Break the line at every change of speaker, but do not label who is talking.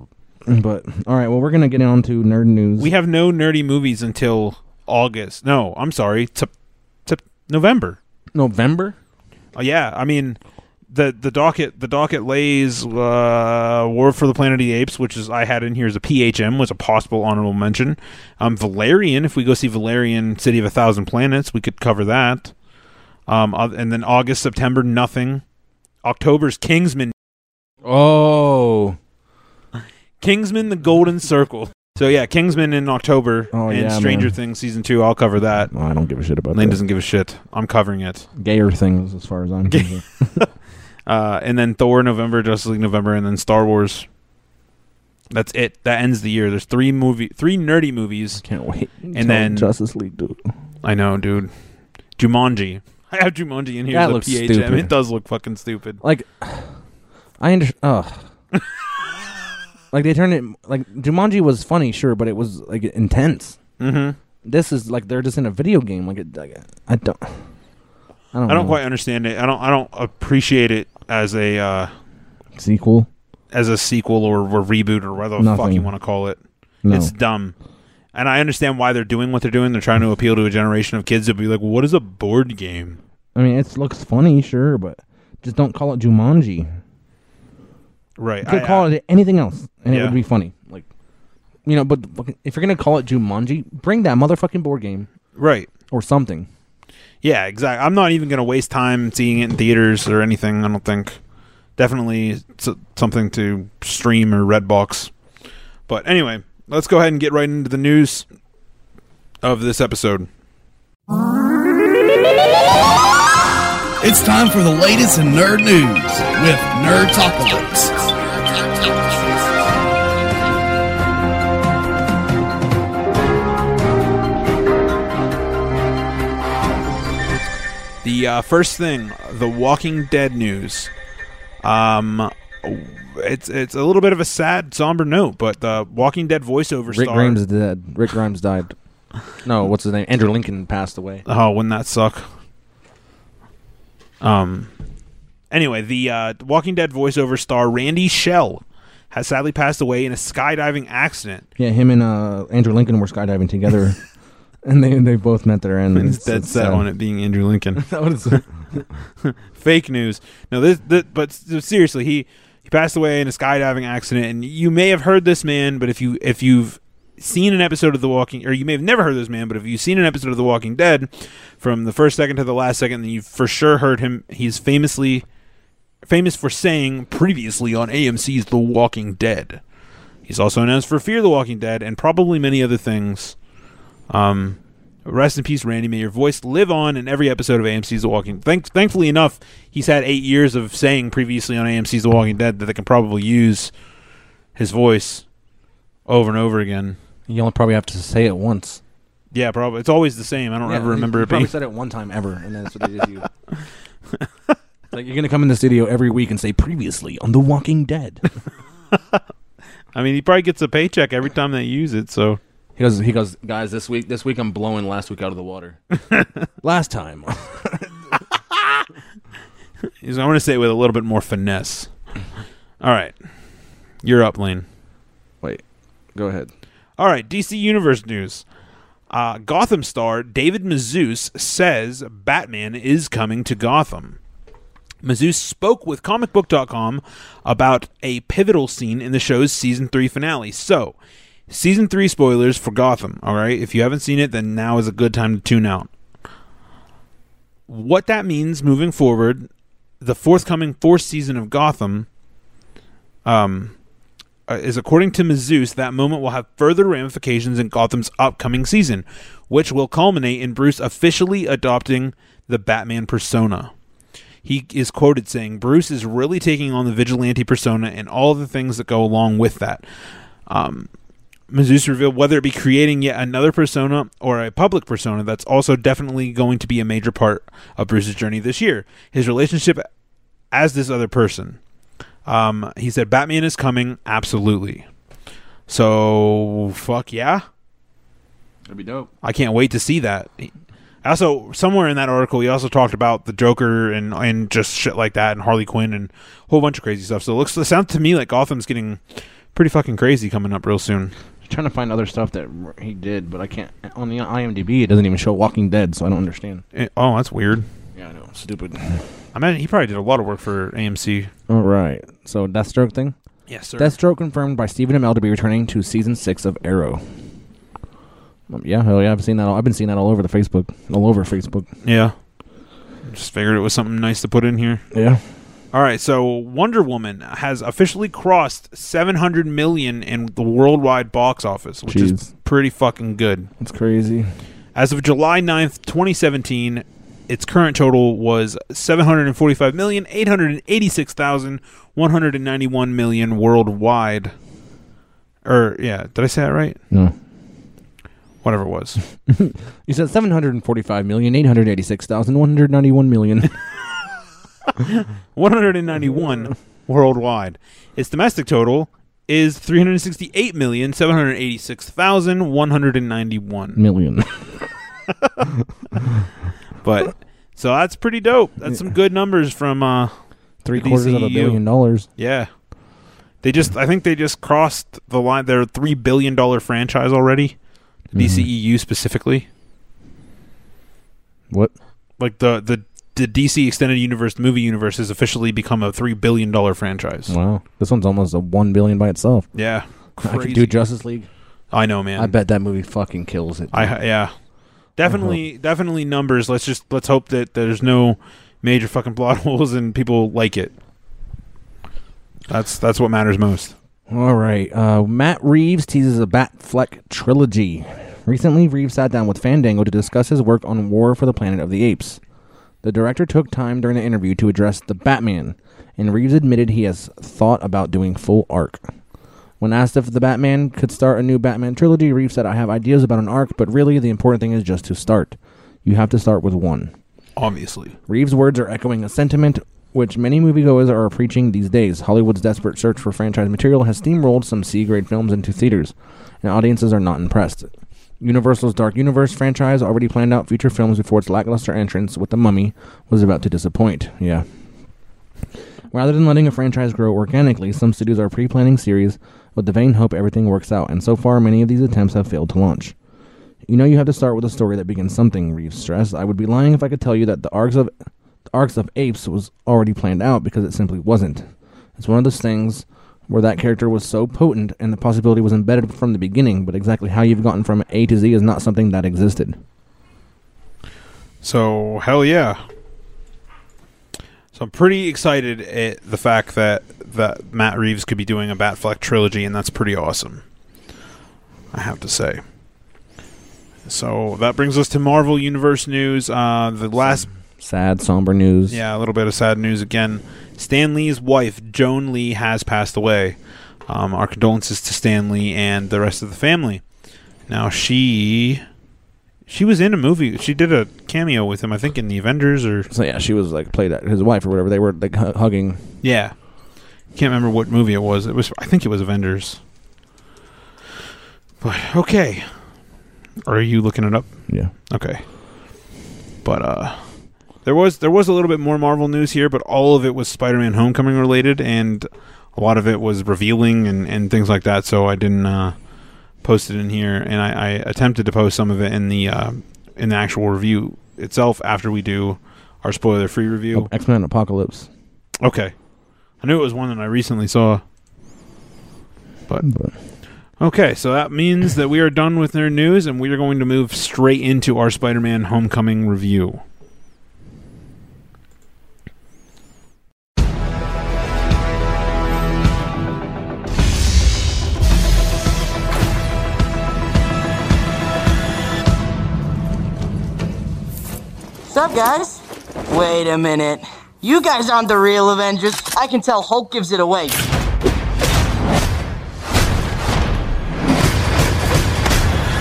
but all right, well, we're gonna get on to nerd news.
We have no nerdy movies until August. No, I'm sorry. To, to November.
November.
Oh, yeah, I mean the the docket the docket lays uh, War for the Planet of the Apes, which is I had in here as a PHM was a possible honorable mention. Um, Valerian, if we go see Valerian City of a Thousand Planets, we could cover that. Um, oth- and then August September nothing. October's Kingsman,
Oh.
Kingsman the Golden Circle. So yeah, Kingsman in October
Oh,
and
yeah,
Stranger
man.
Things season two. I'll cover that.
No, I don't give a shit about
Lane
that.
doesn't give a shit. I'm covering it.
Gayer things, as far as I'm concerned.
Uh, and then Thor November, Justice League November, and then Star Wars. That's it. That ends the year. There's three movie, three nerdy movies.
Can't wait. And
then-
Justice League, dude.
I know, dude. Jumanji. I have Jumanji in here.
That
as a
looks
PHM.
stupid.
It does look fucking stupid.
Like, I understand. Ugh. like they turned it. Like Jumanji was funny, sure, but it was like intense.
Mm-hmm.
This is like they're just in a video game. Like, it, like I don't. I don't.
I don't
know.
quite understand it. I don't. I don't appreciate it as a uh,
sequel.
as a sequel or, or reboot or whatever the fuck
Nothing.
you want to call it.
No.
It's dumb. And I understand why they're doing what they're doing. They're trying to appeal to a generation of kids that be like, "What is a board game?"
I mean, it looks funny, sure, but just don't call it Jumanji.
Right.
could
I-
call it anything else, and it
Yeah.
would be funny. Like, you know, but fucking- if you're gonna call it Jumanji, bring that motherfucking board game
right.
or something.
Yeah, exactly. I'm not even going to waste time seeing it in theaters or anything. I don't think. Definitely s- something to stream or Redbox. But anyway, let's go ahead and get right into the news of this episode.
It's time for the latest in nerd news with Nerd Talkalypse.
The uh, first thing, the Walking Dead news. Um, it's it's a little bit of a sad, somber note, but the Walking Dead voiceover
Rick
star.
Grimes is dead. Rick Grimes died. No, what's his name? Andrew Lincoln passed away.
Oh, wouldn't that suck? Um. Anyway, the uh, Walking Dead voiceover star Randy Shell has sadly passed away in a skydiving accident.
Yeah, him and uh, Andrew Lincoln were skydiving together, and they they both met their end.
And it's dead set on it being Andrew Lincoln.
That was it.
Fake news. No, this, this. But s- seriously, he he passed away in a skydiving accident, and you may have heard this man, but if you if you've seen an episode of The Walking, or you may have never heard this man, but if you've seen an episode of The Walking Dead, from the first second to the last second, then you've for sure heard him. He's famously famous for saying previously on AMC's The Walking Dead. He's also known for Fear the Walking Dead and probably many other things. Um, rest in peace, Randy. May your voice live on in every episode of AMC's The Walking. Thank- thankfully enough, he's had eight years of saying previously on AMC's The Walking Dead that they can probably use his voice over and over again.
You only probably have to say it once.
Yeah, probably. It's always the same. I don't ever
you-
remember
you
it
probably
being.
said it one time ever, and that's what they just use. like you're gonna come in the studio every week and say previously on The Walking Dead.
I mean, he probably gets a paycheck every time they use it. So
He goes, he goes, guys. This week, this week, I'm blowing last week out of the water. last time,
he's, I'm going to say it with a little bit more finesse. All right, you're up, Lane.
wait, go ahead.
All right, DC Universe news. Uh, Gotham star David Mazouz says Batman is coming to Gotham. Mazouz spoke with comicbook.com about a pivotal scene in the show's season 3 finale. So, season 3 spoilers for Gotham, all right? If you haven't seen it, then now is a good time to tune out. What that means moving forward, the forthcoming fourth season of Gotham um uh, is according to Mazouz, that moment will have further ramifications in Gotham's upcoming season, which will culminate in Bruce officially adopting the Batman persona. he is quoted saying, Bruce is really taking on the vigilante persona and all the things that go along with that. Um, Mizuzu revealed whether it be creating yet another persona or a public persona, that's also definitely going to be a major part of Bruce's journey this year. His relationship as this other person. Um, he said, Batman is coming, absolutely. So, fuck yeah.
That'd be dope.
I can't wait to see that. Also, somewhere in that article, he also talked about the Joker and and just shit like that, and Harley Quinn and a whole bunch of crazy stuff. So it looks, it sounds to me like Gotham's getting pretty fucking crazy coming up real soon.
trying to find other stuff that r- he did, but I can't. On the IMDb, it doesn't even show Walking Dead, so I don't understand.
Eh, oh, that's weird.
Yeah, I know. Stupid.
I mean, he probably did a lot of work for AMC.
All right. So Deathstroke thing.
Yes, sir.
Deathstroke confirmed by Stephen Amell to be returning to season six of Arrow. Um, yeah, hell yeah, I've seen that. All, I've been seeing that all over the Facebook, all over Facebook.
yeah. Just figured it was something nice to put in here.
Yeah.
All right, so Wonder Woman has officially crossed 700 million in the worldwide box office, which is
Jeez.
pretty fucking good.
It's crazy.
As of July 9th, 2017, its current total was 745,886,191 million worldwide. Or yeah, did I say that right?
No.
Whatever it was.
You said seven hundred and forty-five million eight hundred eighty-six thousand one hundred ninety-one million.
191 worldwide. Its domestic total is 368,786,191.
million.
But so that's pretty dope. That's some good numbers from uh
Three
The
quarters of a
DCEU.
billion dollars.
Yeah. They just I think they just crossed the line their three billion dollar franchise already.
Mm-hmm.
The DCEU specifically.
What?
Like the the the DC extended universe movie universe has officially become a three billion dollar franchise.
Wow. This one's almost a one billion by itself.
Yeah.
I could
Crazy.
do Justice League.
I know, man.
I bet that movie fucking kills it.
I yeah. Definitely definitely numbers. Let's just let's hope that there's no major fucking plot holes and people like it. That's that's what matters most.
All right. Uh, Matt Reeves teases a Batfleck trilogy. Recently, Reeves sat down with Fandango to discuss his work on War for the Planet of the Apes. The director took time during the interview to address the Batman, and Reeves admitted he has thought about doing full arc. When asked if the Batman could start a new Batman trilogy, Reeves said, I have ideas about an arc, but really the important thing is just to start. You have to start with one.
Obviously.
Reeves' words are echoing a sentiment which many moviegoers are preaching these days. Hollywood's desperate search for franchise material has steamrolled some C grade films into theaters, and audiences are not impressed. Universal's Dark Universe franchise already planned out future films before its lackluster entrance with The Mummy was about to disappoint. Yeah. Rather than letting a franchise grow organically, some studios are pre planning series with the vain hope everything works out, and so far many of these attempts have failed to launch. You know you have to start with a story that begins something, Reeves stressed. I would be lying if I could tell you that the arcs of the arcs of apes was already planned out because it simply wasn't. It's one of those things where that character was so potent and the possibility was embedded from the beginning, but exactly how you've gotten from A to Z is not something that existed.
So hell yeah. So I'm pretty excited at the fact that that Matt Reeves could be doing a Batfleck trilogy, and that's pretty awesome. I have to say. So that brings us to Marvel Universe news. Uh, the last,
Sad, somber news.
yeah, a little bit of sad news again. Stan Lee's wife, Joan Lee, has passed away. Um, our condolences to Stan Lee and the rest of the family. Now she, she was in a movie. She did a cameo with him, I think, in the Avengers or
So yeah, she was like played at his wife or whatever. They were like hu- hugging.
Yeah. Can't remember what movie it was. It was I think it was Avengers. But okay. Are you looking it up?
Yeah.
Okay. But uh there was there was a little bit more Marvel news here, but all of it was Spider-Man Homecoming related and a lot of it was revealing and, and things like that, so I didn't uh post it in here and I, I attempted to post some of it in the uh, in the actual review itself after we do our spoiler free review.
X Men Apocalypse.
Okay. I knew it was one that I recently saw. But
But
okay, so that means that we are done with their news and we are going to move straight into our Spider-Man Homecoming review.
Sup, guys? Wait a minute. You guys aren't the real Avengers. I can tell Hulk gives it away.